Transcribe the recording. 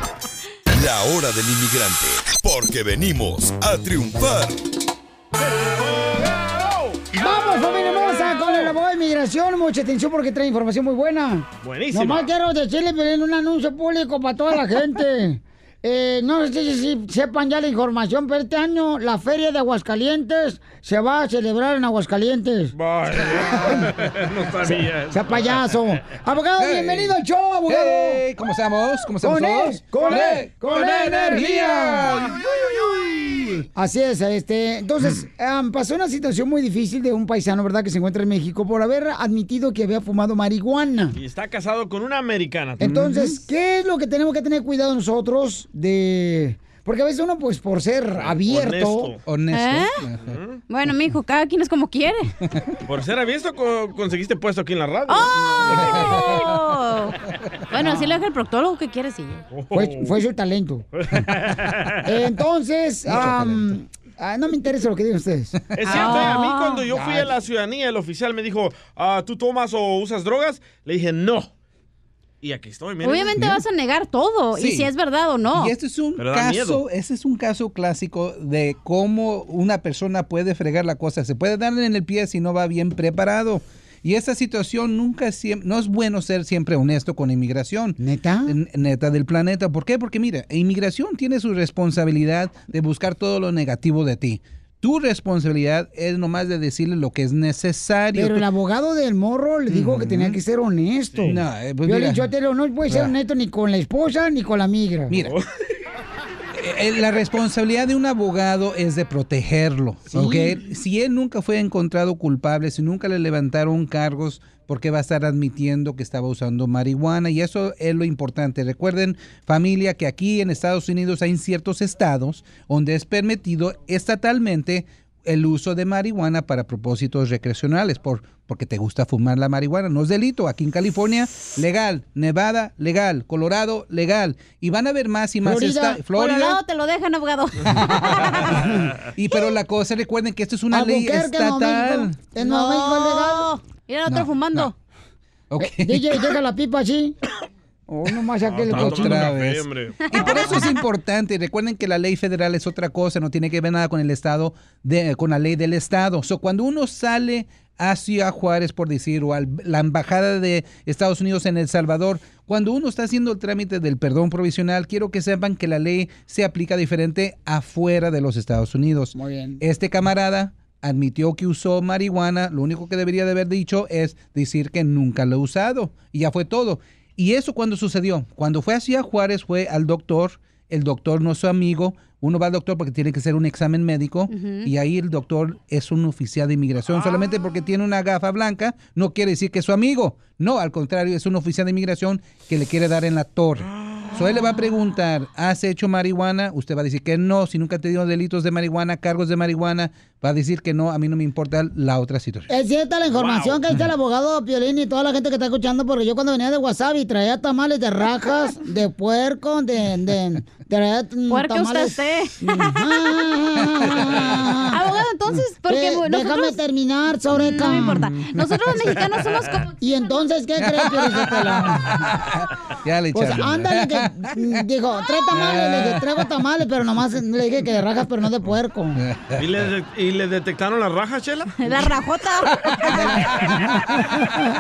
La hora del inmigrante, porque venimos a triunfar. continuación, mucha atención porque trae información muy buena. Buenísima. Nomás quiero decirle, Piolín, un anuncio público para toda la gente. Eh, no sé si, si sepan ya la información, pero este año la Feria de Aguascalientes se va a celebrar en Aguascalientes. no sabía. Sea payaso. Abogado, Hey. bienvenido al show, abogado. Hey, ¿Cómo estamos? ¿Cómo estamos Con todos? E, con E, con E energía. energía. Así es, este. Entonces, Mm. am, pasó una situación muy difícil de un paisano, ¿verdad?, que se encuentra en México por haber admitido que había fumado marihuana. Y está casado con una americana. Entonces, ¿qué es lo que tenemos que tener cuidado nosotros de. Porque a veces uno, pues, por ser abierto. Honesto. Honesto. ¿Mm? Bueno, mijo, cada quien es como quiere. Por ser abierto, co- conseguiste puesto aquí en la radio. ¡Oh! Bueno, así le deja el proctólogo que quiere, sí. Oh. Fue, fue su talento. ¿Eh? Entonces, Mucho am, ah, no me interesa lo que digan ustedes. Es cierto, ¿eh? a mí Ah. cuando yo fui Ya. a la ciudadanía, el oficial me dijo, "Ah, ¿tú tomas o usas drogas? Le dije, no. Y aquí estoy, mira. Obviamente vas a negar todo y Sí. si es verdad o no. Y esto es un Pero da miedo. caso, ese es un caso clásico de cómo una persona puede fregar la cosa. Se puede dar en el pie si no va bien preparado. Y esa situación nunca es siem- no es bueno ser siempre honesto con inmigración. ¿Neta? Neta del planeta. ¿Por qué? Porque mira, inmigración tiene su responsabilidad de buscar todo lo negativo de ti. Tu responsabilidad es nomás de decirle lo que es necesario. Pero Tú- el abogado del morro le dijo que tenía que ser honesto. Sí. No, eh, pues Yo le mira. yo te lo- no puede ser Ah. honesto ni con la esposa ni con la migra. Mira. Eh, La responsabilidad de un abogado es de protegerlo, ¿ok? Si él nunca fue encontrado culpable, si nunca le levantaron cargos, ¿por qué va a estar admitiendo que estaba usando marihuana? Y eso es lo importante. Recuerden, familia, que aquí en Estados Unidos hay ciertos estados donde es permitido estatalmente el uso de marihuana para propósitos recreacionales, por, porque te gusta fumar la marihuana. No es delito. Aquí en California, legal. Nevada, legal. Colorado, legal. Y van a ver más y más. Florida, esta- Colorado te lo dejan, abogado. y pero la cosa, recuerden que esto es una ley Albuquerque, Nuevo estatal. México. En Nuevo México es legal. Mira el otro No, fumando. Eh, Oh. DJ, llega la pipa así. Oh, nomás aquel Otra vez. hombre. Y por eso es importante. Recuerden que la ley federal es otra cosa, no tiene que ver nada con el estado, de, con la ley del estado. So, cuando uno sale hacia Juárez, por decir, o a la embajada de Estados Unidos en El Salvador, cuando uno está haciendo el trámite del perdón provisional, quiero que sepan que la ley se aplica diferente afuera de los Estados Unidos. Muy bien. Este camarada admitió que usó marihuana. Lo único que debería de haber dicho es decir que nunca lo he usado. Y ya fue todo. ¿Y eso cuando sucedió? Cuando fue hacia Juárez, fue al doctor. El doctor no es su amigo. Uno va al doctor porque tiene que hacer un examen médico. Ujú. Y ahí el doctor es un oficial de inmigración. Solamente porque tiene una gafa blanca no quiere decir que es su amigo. No, al contrario, es un oficial de inmigración que le quiere dar en la torre. So, él le va a preguntar, ¿has hecho marihuana? Usted va a decir que no, si nunca te dio delitos de marihuana, cargos de marihuana, va a decir que no, a mí no me importa la otra situación. Es cierta la información que dice el abogado Piolín y toda la gente que está escuchando, porque yo cuando venía de Wasabi traía tamales de rajas, de puerco, de... de traía mm, Puerco tamales- usted, sí. Mm. Ah, Ajá. Abogado, entonces, porque Eh, nosotros- Déjame terminar, Soreca. No me importa. Nosotros los mexicanos somos como... ¿Y entonces qué crees, Piolín? Sotelo? Ya le Pues echaron. ándale que mm, dijo, trae tamales, le dije, traigo tamales, pero nomás le dije que de rajas, pero no de puerco. ¿Y le, de- y le detectaron las rajas, Chela? La rajota.